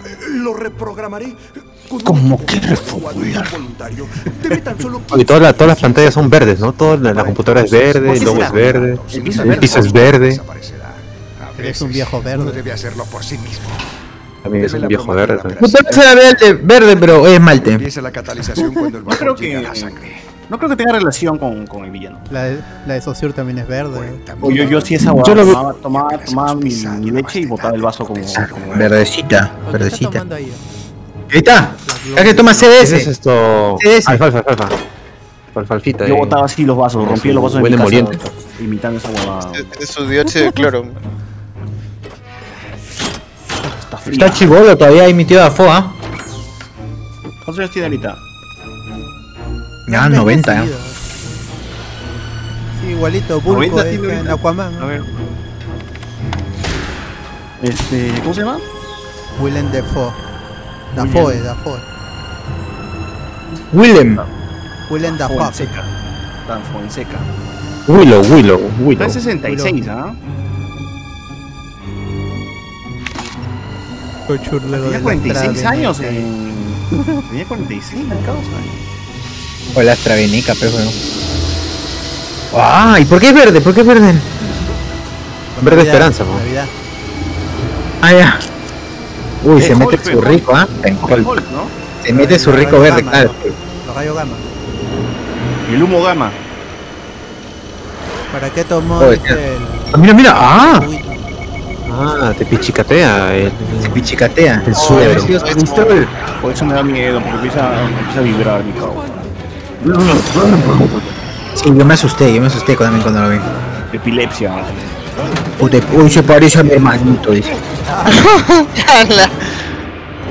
Lo reprogramaré. Con ¿Cómo un que solo Y todas, las- todas las pantallas son verdes, ¿no? Toda la, la computadora es verde, el logo es verde, El piso es verde. Eres un viejo verde. Debe hacerlo por sí mismo. También es un la viejo verde. la será verde, verde, pero es malte. Empieza la catalización cuando el No creo que la sangre. no creo que tenga relación con, con el villano. La de, la de Saussure también es verde. O yo, yo sí esa Yo lo vi- tomaba, tomaba, tomaba mi, mi leche y botaba el vaso como, como Verdecita, ¿Qué está verdecita. Ahí? Está. Ya que toma Ese es CDS. esto. CS. Alfalfa, alfalfa. Alfalfita. Yo eh. botaba así los vasos, rompía los vasos de mi casa, imitando esa huevada. Es su dióxido de cloro. Está fría. Está chivolo todavía ahí mi tío Dafoa. ¿Cuántos años tiene ahorita? Ya, 90 ya. Envejecido. Sí, igualito, Bulko 90 es tiene en ahorita. Aquaman. A ver. Este, ¿cómo se llama? Willem Dafoe. Dafoe, Dafoe. Willem. Willem Dafoe. Fonseca. Tan Fonseca. Willow, Willow, Está Willow. en 66, ¿ah? Tenía de la 46 entrada de- años en... Tenía 46 la causa. O la Astravenica, pero bueno. Ah, ¿y por qué es verde? ¿Por qué es verde? Verde Navidad, esperanza, po. Navidad. Ah, ya. Uy, Eh, se mete Hulk, su Hulk. rico, ¿ah? En Hulk, Hulk. Hulk, ¿no? Se mete su rico verde, gamma, claro. Los rayos gamma. El humo gamma. ¿Para qué tomó ese el Ah, mira, mira. Ah? Ah, te pichicatea el, se pichicatea. el suero. Por eso me da miedo, porque empieza, empieza a vibrar mi causa. Sí, yo me asusté, yo me asusté también cuando lo vi. Epilepsia. Puta, uy, se parece a mi hermanito, dice.